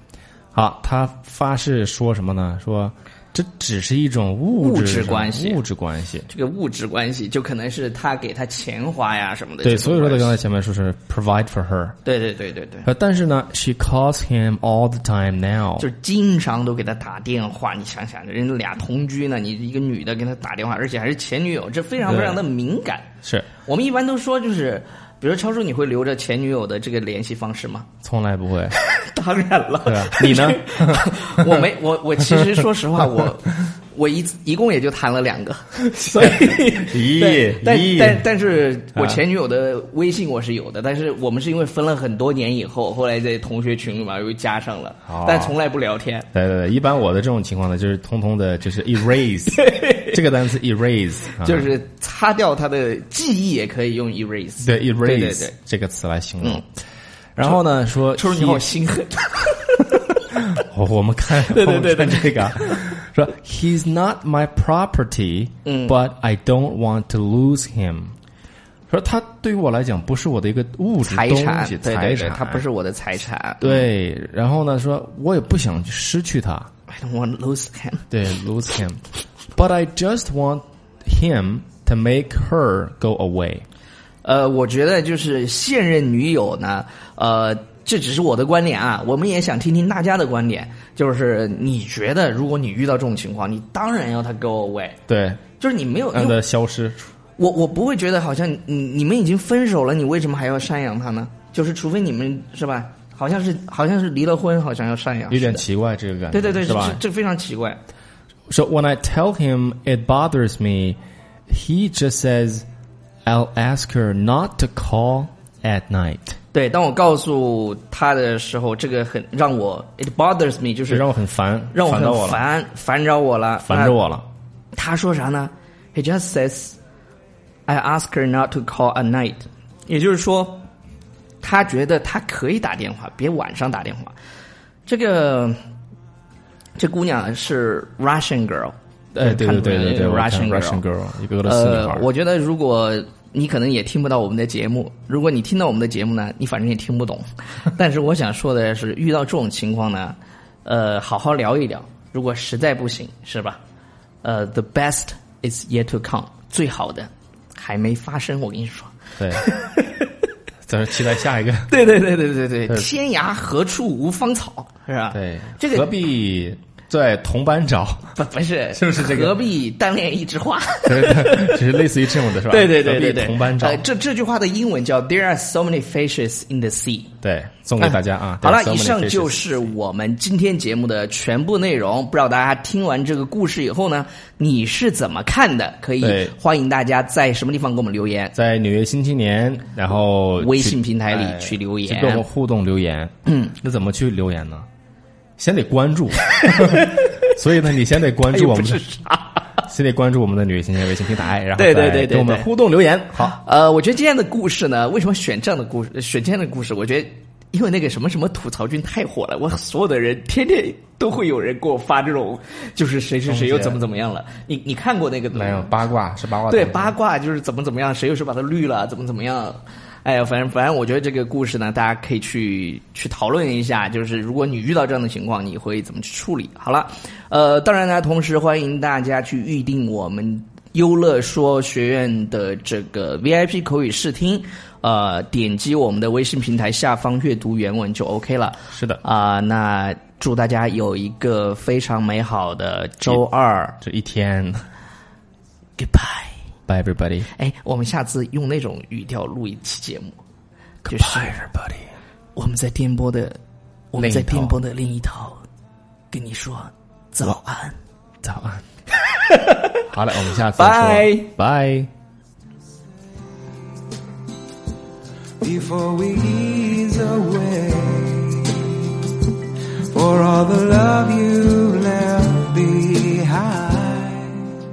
好，他发誓说什么呢？说这只是一种物物质质上关系物质关系。这个物质关系，就可能是他给他钱花呀什么的。对，这种所以说他刚才关系前面说是 provide for her，对对对对对，呃，但是呢，she calls him all the time now，就是经常都给他打电话。你想想，人家俩同居呢，你一个女的给他打电话，而且还是前女友，这非常对非常的敏感。是我们一般都说就是，比如超叔，你会留着前女友的这个联系方式吗？从来不会，当然了， 对啊，你呢？ 我没我我其实说实话，我我一次一共也就谈了两个，所以对咦但咦但但是我啊前女友的微信我是有的，但是我们是因为分了很多年以后，后来在同学群里面又加上了哦，但从来不聊天。对对对，一般我的这种情况呢，就是通通的，就是 erase 这个单词 erase，啊、就是擦掉他的记忆，也可以用 erase。对 erase 对嗯对对这个词来形容。然后呢，说秋儿你 he- 好心狠，我我们看，对对对对我们看这个啊，说 He's not my property，but 嗯 I don't want to lose him。说他对于我来讲不是我的一个物质财东产，西，对财对对，产，他不是我的财产。对。然后呢，说我也不想去失去他， I don't want to lose him。对，lose him。But I just want him to make her go away。呃，我觉得就是现任女友呢，呃，这只是我的观点啊，我们也想听听大家的观点。就是你觉得，如果你遇到这种情况，你当然要他 go away，嗯对，就是你没有，让因为他消失。我我不会觉得好像你你们已经分手了，你为什么还要赡养他呢？就是除非你们是吧？好像是好像是离了婚，好像要赡养，有点是的奇怪，这个感觉，对对对，是这吧？这这非常奇怪。 So when I tell him it bothers me, he just says, I'll ask her not to call at night. 对，当我告诉他的时候，这个很让我 it bothers me，就这是让我很烦，让我烦到我很了，烦，烦扰我了，烦着我了。那。他说啥呢？He just says, "I ask her not to call at night." 也就是说，他觉得他可以打电话，别晚上打电话。这个这姑娘是 Russian girl，哎，对对对对对我看，Russian Russian girl，一个俄罗斯女孩呃，。我觉得如果你可能也听不到我们的节目，如果你听到我们的节目呢，你反正也听不 懂。但是我想说的是，遇到这种情况呢，呃，好好聊一聊。如果实在不行，是吧？呃，the best is yet to come，最好的还没发生。我跟你说，对，咱们期待下一个。对对对对对对，对 天涯何处无芳草，是吧？对，这个何必在同班找？不不是，是不是这个何必单恋一枝花？对对对就是类似于这种的是 吧？对对对对何对，必同班找呃，。这这句话的英文叫 "There are so many fishes in the sea"。对，送给大家啊。哎好了 There，are so 以 many 上 fishes 就是我们今天节目的全部内容。不知道大家听完这个故事以后呢，你是怎么看的？可以对欢迎大家在什么地方给我们留言？在《纽约新青年》，然后微去信平台里哎去留言去跟我们互动留言。嗯，那怎么去留言呢？先得关注，所以呢，你先得关注我们的，先得关注我们的《纽约新青年》微信平台，然 后对对再对对啊跟我们对互动留言。好，呃，我觉得今天的故事呢，为什么选这样的故事？选这样的故事，我觉得因为那个什么什么吐槽君太火了，我所有的人天天都会有人给我发这种，就是谁谁谁又怎么怎么样了。你你看过那个没有八卦是八卦，对八卦就是怎么怎么样，谁又是把他绿了，怎么怎么样。哎呀，反正反正，我觉得这个故事呢，大家可以去去讨论一下，就是如果你遇到这样的情况，你会怎么去处理？好了，呃，当然呢，同时欢迎大家去预定我们优乐说学院的这个 VIP 口语试听，呃，点击我们的微信平台下方阅读原文就 OK 了。是的，啊、那祝大家有一个非常美好的周二这一天，Goodbye。 ，Bye everybody，Bye 哎，我们下次用那种语调录一期节目，就是 everybody，我们在电波的，我们在另一头电波的另一头，跟你说早安。早安。好嘞，我们下次再说，拜。 before we ease away. For all the love.